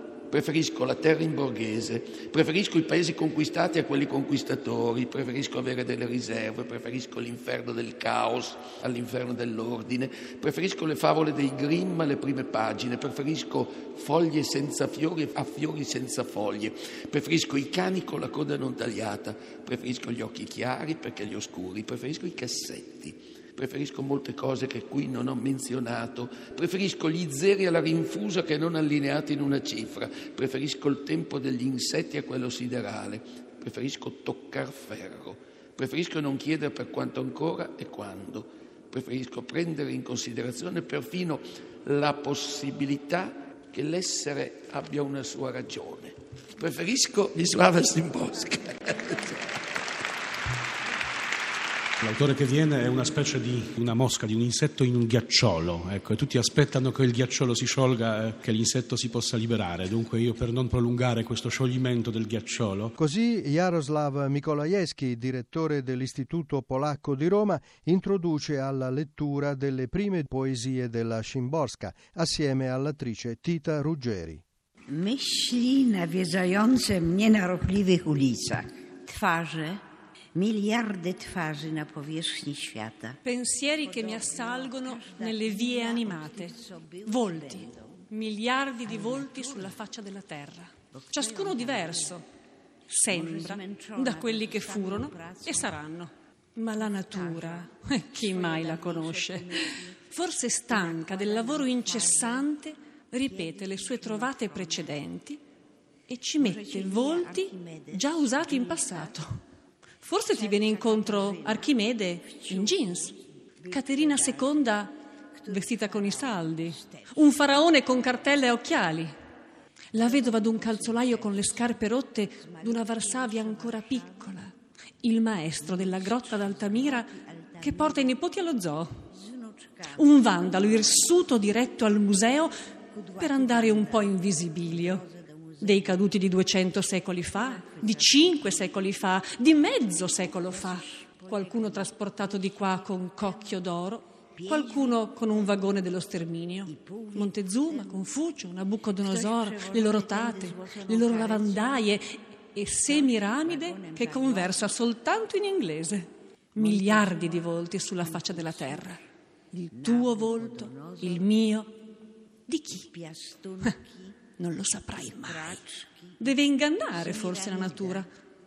Preferisco la terra in borghese. Preferisco i paesi conquistati a quelli conquistatori. Preferisco avere delle riserve. Preferisco l'inferno del caos all'inferno dell'ordine. Preferisco le favole dei Grimm alle prime pagine. Preferisco foglie senza fiori a fiori senza foglie. Preferisco i cani con la coda non tagliata. Preferisco gli occhi chiari perché gli oscuri. Preferisco i cassetti preferisco molte cose che qui non ho menzionato, preferisco gli zeri alla rinfusa che non allineati in una cifra, preferisco il tempo degli insetti a quello siderale, preferisco toccar ferro, preferisco non chiedere per quanto ancora e quando, preferisco prendere in considerazione perfino la possibilità che l'essere abbia una sua ragione. Preferisco Wisława Szymborska. L'autore che viene è una specie di una mosca, di un insetto in un ghiacciolo, ecco, e tutti aspettano che il ghiacciolo si sciolga e che l'insetto si possa liberare. Dunque io per non prolungare questo scioglimento del ghiacciolo. Così Jaroslav Mikolajewski, direttore dell'Istituto Polacco di Roma, introduce alla lettura delle prime poesie della Szymborska assieme all'attrice Tita Ruggeri. Myśli nawiedzające mnie na ropliwych ulicach, twarze miliardi twarzy na powierzchni świata. Pensieri che mi assalgono nelle vie animate, volti, miliardi di volti sulla faccia della terra, ciascuno diverso, sembra, da quelli che furono e saranno. Ma la natura, chi mai la conosce? Forse stanca del lavoro incessante, ripete le sue trovate precedenti e ci mette volti già usati in passato. Forse ti viene incontro Archimede in jeans, Caterina II vestita con i saldi, un faraone con cartelle e occhiali, la vedova d'un calzolaio con le scarpe rotte d'una Varsavia ancora piccola, il maestro della grotta d'Altamira che porta i nipoti allo zoo, un vandalo irsuto diretto al museo per andare un po' in visibilio dei caduti di 200 secoli fa, di 5 secoli fa, di mezzo secolo fa, qualcuno trasportato di qua con cocchio d'oro, qualcuno con un vagone dello sterminio. Montezuma, Confucio, Nabucodonosor, le loro tate, le loro lavandaie e Semiramide che conversa soltanto in inglese. Miliardi di volti sulla faccia della terra. Il tuo volto, il mio. Di chi? Non lo saprai mai. Deve ingannare forse la natura.